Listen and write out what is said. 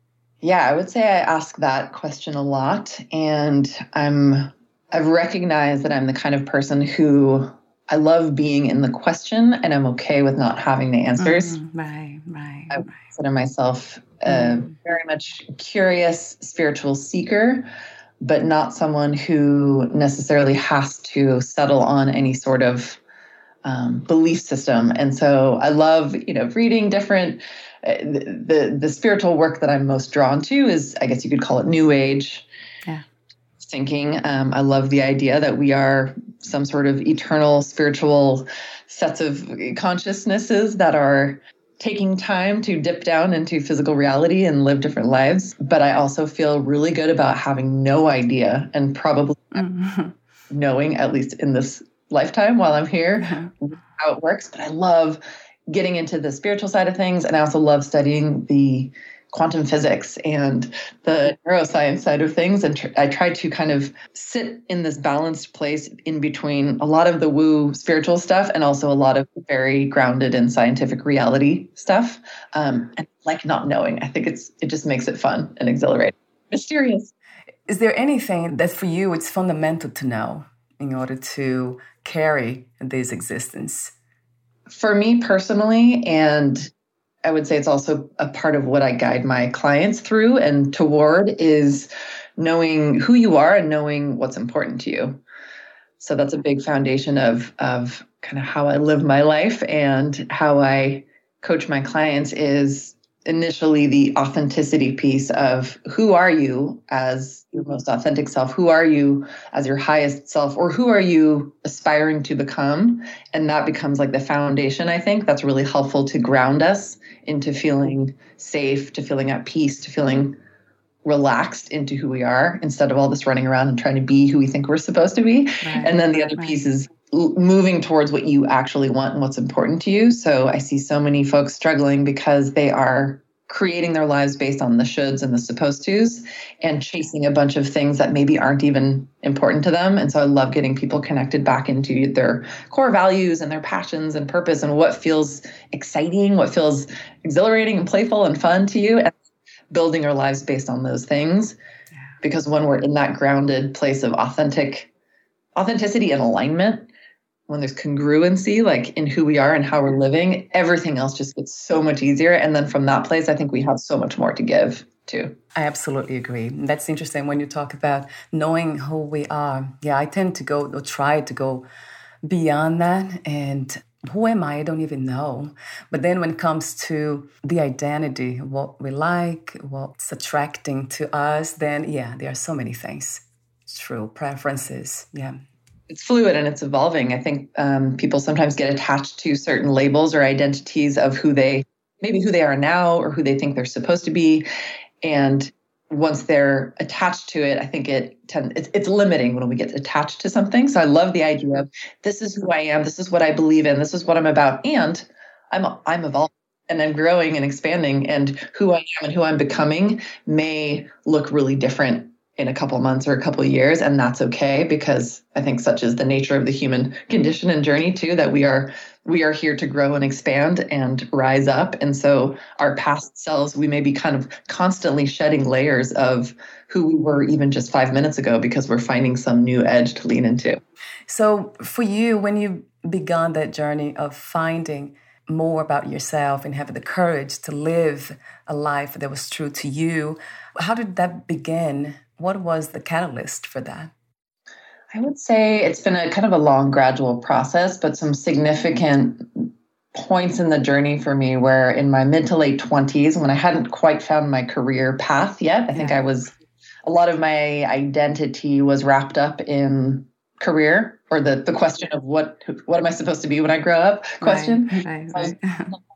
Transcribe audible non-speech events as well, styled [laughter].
Yeah, I would say I ask that question a lot. And I'm I've recognized that I'm the kind of person who I love being in the question and I'm okay with not having the answers. Mm, right, right. I consider myself a mm. very much curious spiritual seeker, but not someone who necessarily has to settle on any sort of um, belief system. And so I love, you know, reading different the the spiritual work that I'm most drawn to is, I guess you could call it New Age yeah. thinking. Um, I love the idea that we are some sort of eternal spiritual sets of consciousnesses that are taking time to dip down into physical reality and live different lives. But I also feel really good about having no idea and probably mm-hmm. knowing, at least in this lifetime while I'm here, mm-hmm. how it works. But I love getting into the spiritual side of things. And I also love studying the quantum physics and the neuroscience side of things. And tr- I try to kind of sit in this balanced place in between a lot of the woo spiritual stuff and also a lot of very grounded in scientific reality stuff. Um, and like not knowing, I think it's it just makes it fun and exhilarating, mysterious. Is there anything that for you it's fundamental to know in order to carry this existence? For me personally, and I would say it's also a part of what I guide my clients through and toward is knowing who you are and knowing what's important to you. So that's a big foundation of of kind of how I live my life and how I coach my clients is initially the authenticity piece of who are you as your most authentic self who are you as your highest self or who are you aspiring to become and that becomes like the foundation i think that's really helpful to ground us into feeling safe to feeling at peace to feeling relaxed into who we are instead of all this running around and trying to be who we think we're supposed to be right. and then the other right. piece is moving towards what you actually want and what's important to you. So I see so many folks struggling because they are creating their lives based on the shoulds and the supposed tos and chasing a bunch of things that maybe aren't even important to them. And so I love getting people connected back into their core values and their passions and purpose and what feels exciting, what feels exhilarating and playful and fun to you and building our lives based on those things. Because when we're in that grounded place of authentic authenticity and alignment, when there's congruency like in who we are and how we're living everything else just gets so much easier and then from that place i think we have so much more to give too i absolutely agree that's interesting when you talk about knowing who we are yeah i tend to go or try to go beyond that and who am I? I don't even know. But then when it comes to the identity, what we like, what's attracting to us, then yeah, there are so many things. It's true. Preferences. Yeah it's fluid and it's evolving. I think um, people sometimes get attached to certain labels or identities of who they maybe who they are now or who they think they're supposed to be, and once they're attached to it, I think it tend, it's, it's limiting when we get attached to something. So I love the idea of this is who I am, this is what I believe in, this is what I'm about, and I'm I'm evolving and I'm growing and expanding, and who I am and who I'm becoming may look really different in a couple months or a couple years and that's okay because i think such is the nature of the human [laughs] condition and journey too that we are we are here to grow and expand and rise up. And so our past selves we may be kind of constantly shedding layers of who we were even just 5 minutes ago because we're finding some new edge to lean into. So for you when you began that journey of finding more about yourself and having the courage to live a life that was true to you how did that begin what was the catalyst for that? I would say it's been a kind of a long, gradual process, but some significant points in the journey for me where in my mid to late 20s, when I hadn't quite found my career path yet, I think I was, a lot of my identity was wrapped up in career or the, the question of what what am I supposed to be when I grow up question. Right, right, right. [laughs]